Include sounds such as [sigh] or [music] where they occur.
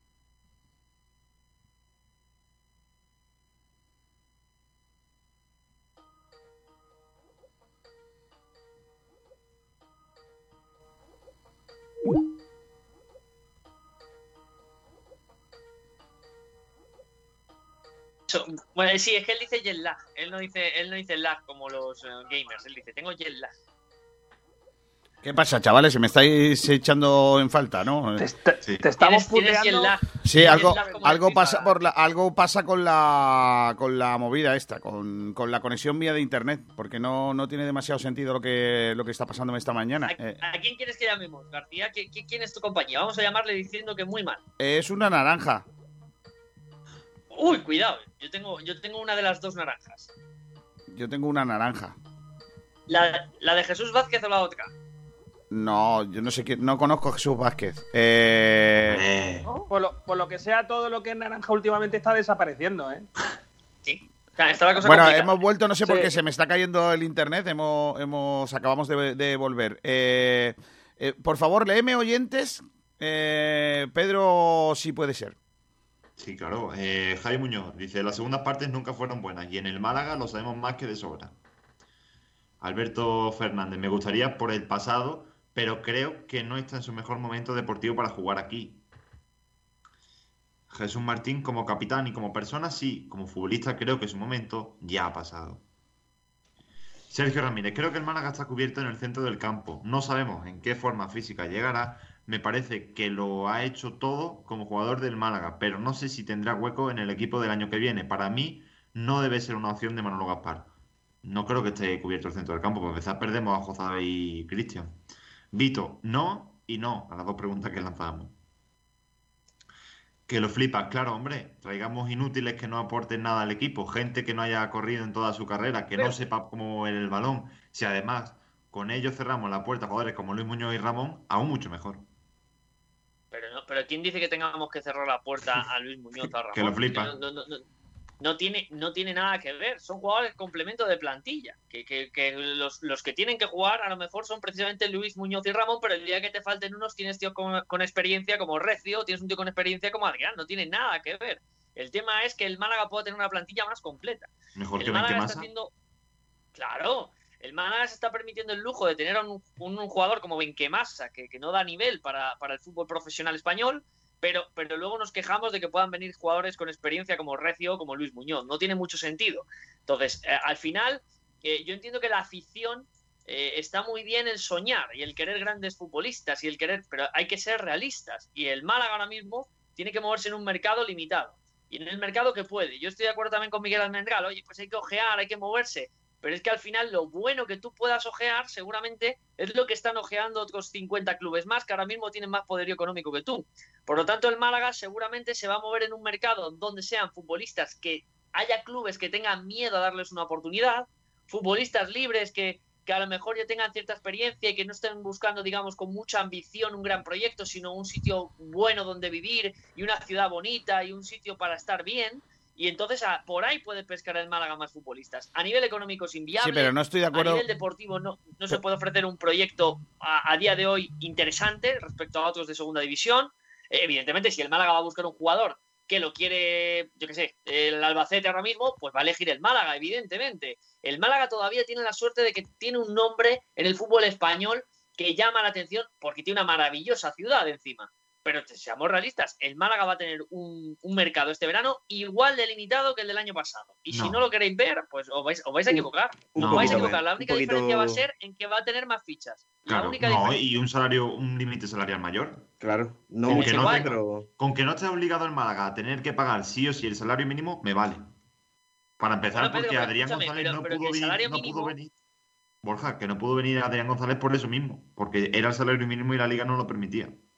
Eso, bueno, sí, es que él dice jet lag. Él no dice, él no dice lag como los eh, gamers. Él dice, tengo jet lag. ¿Qué pasa, chavales? Se me estáis echando en falta, ¿no? Te, te estamos Tienes- tienes puteando. Sí, algo, algo pasa por la, algo pasa con la con la movida esta, con, con la conexión mía de internet, porque no, no tiene demasiado sentido lo que lo que está pasándome esta mañana. Eh, ¿A quién quieres que llamemos, García? ¿Qui- qui- ¿Quién es tu compañía? Vamos a llamarle diciendo que muy mal. es una naranja. Uy, cuidado. Yo tengo, yo tengo una de las dos naranjas. Yo tengo una naranja. La, la de Jesús Vázquez o la otra. No, yo no sé qué, no conozco a Jesús Vázquez. Eh, Por lo, por lo que sea, todo lo que es naranja últimamente está desapareciendo, ¿eh? Sí. O sea, está la cosa bueno, complicada. hemos vuelto, no sé por qué se me está cayendo el internet. Hemos, hemos acabamos de, de volver. Eh, eh, por favor, léeme oyentes. Eh, Pedro, si puede ser. Sí, claro. Eh, Muñoz dice: Las segundas partes nunca fueron buenas y en el Málaga lo sabemos más que de sobra. Alberto Fernández, me gustaría por el pasado, pero creo que no está en su mejor momento deportivo para jugar aquí. Jesús Martín, como capitán y como persona, sí. Como futbolista, creo que su momento ya ha pasado. Sergio Ramírez, creo que el Málaga está cubierto en el centro del campo. No sabemos en qué forma física llegará. Me parece que lo ha hecho todo como jugador del Málaga, pero no sé si tendrá hueco en el equipo del año que viene. Para mí, no debe ser una opción de Manolo Gaspar. No creo que esté cubierto el centro del campo. Por empezar, perdemos a José y Cristian. Vito, no y no a las dos preguntas que lanzábamos. Que lo flipas, claro, hombre. Traigamos inútiles que no aporten nada al equipo, gente que no haya corrido en toda su carrera, que no sepa cómo mover el balón. Si además con ellos cerramos la puerta a jugadores como Luis Muñoz y Ramón, aún mucho mejor. Pero, ¿quién dice que tengamos que cerrar la puerta [laughs] a Luis Muñoz o a Ramón? Que lo flipa. No, no, no, no, no tiene, no tiene nada que ver. Son jugadores complemento de plantilla. Que, que- que los, los que tienen que jugar a lo mejor son precisamente Luis Muñoz y Ramón, pero el día que te falten unos tienes tío con, con experiencia como Recio, tienes un tío con experiencia como Adrián. No tiene nada que ver. El tema es que el Málaga puede tener una plantilla más completa. Mejor el que Málaga está haciendo. Claro, el Málaga se está permitiendo el lujo de tener a un, jugador como Benquemasa, que, que no da nivel para, el fútbol profesional español, pero, luego nos quejamos de que puedan venir jugadores con experiencia como Recio como Luis Muñoz. No tiene mucho sentido. Entonces, eh, al final, eh, yo entiendo que la afición eh, está muy bien el soñar y el querer grandes futbolistas y el querer, pero hay que ser realistas. Y el Málaga ahora mismo tiene que moverse en un mercado limitado. Y en el mercado que puede. Yo estoy de acuerdo también con Miguel Almendral. Oye, pues hay que ojear, hay que moverse. Pero es que al final lo bueno que tú puedas ojear seguramente es lo que están ojeando otros 50 clubes más que ahora mismo tienen más poderío económico que tú. Por lo tanto, el Málaga seguramente se va a mover en un mercado donde sean futbolistas que haya clubes que tengan miedo a darles una oportunidad, futbolistas libres que, que a lo mejor ya tengan cierta experiencia y que no estén buscando, digamos, con mucha ambición un gran proyecto, sino un sitio bueno donde vivir y una ciudad bonita y un sitio para estar bien. Y entonces a- por ahí puede pescar el Málaga más futbolistas. A nivel económico es inviable. Sí, pero no estoy de acuerdo- A nivel deportivo no, no se puede ofrecer un proyecto a, a día de hoy interesante respecto a otros de segunda división. Eh, Evidentemente, si el Málaga va a buscar un jugador que lo quiere, yo qué sé, el Albacete ahora mismo, pues va a elegir el Málaga, evidentemente. El Málaga todavía tiene la suerte de que tiene un nombre en el fútbol español que llama la atención porque tiene una maravillosa ciudad encima. Pero te- seamos realistas, el Málaga va a tener un, un mercado este verano igual de limitado que el del año pasado. Y si No. lo queréis ver, pues os vais, os vais a equivocar. un os vais a equivocar. La única poquito- diferencia va a ser en que va a tener más fichas. La Claro, única no, diferencia. y un salario, un límite salarial mayor. Claro, no con que no, pero- con que no esté obligado el Málaga a tener que pagar sí o sí el salario mínimo, me vale. Para empezar, Bueno, Pedro, porque Adrián González pero- no, pero pudo venir, no mínimo- pudo venir. Borja, que no pudo venir Adrián González por eso mismo, porque era el salario mínimo y la liga no lo permitía.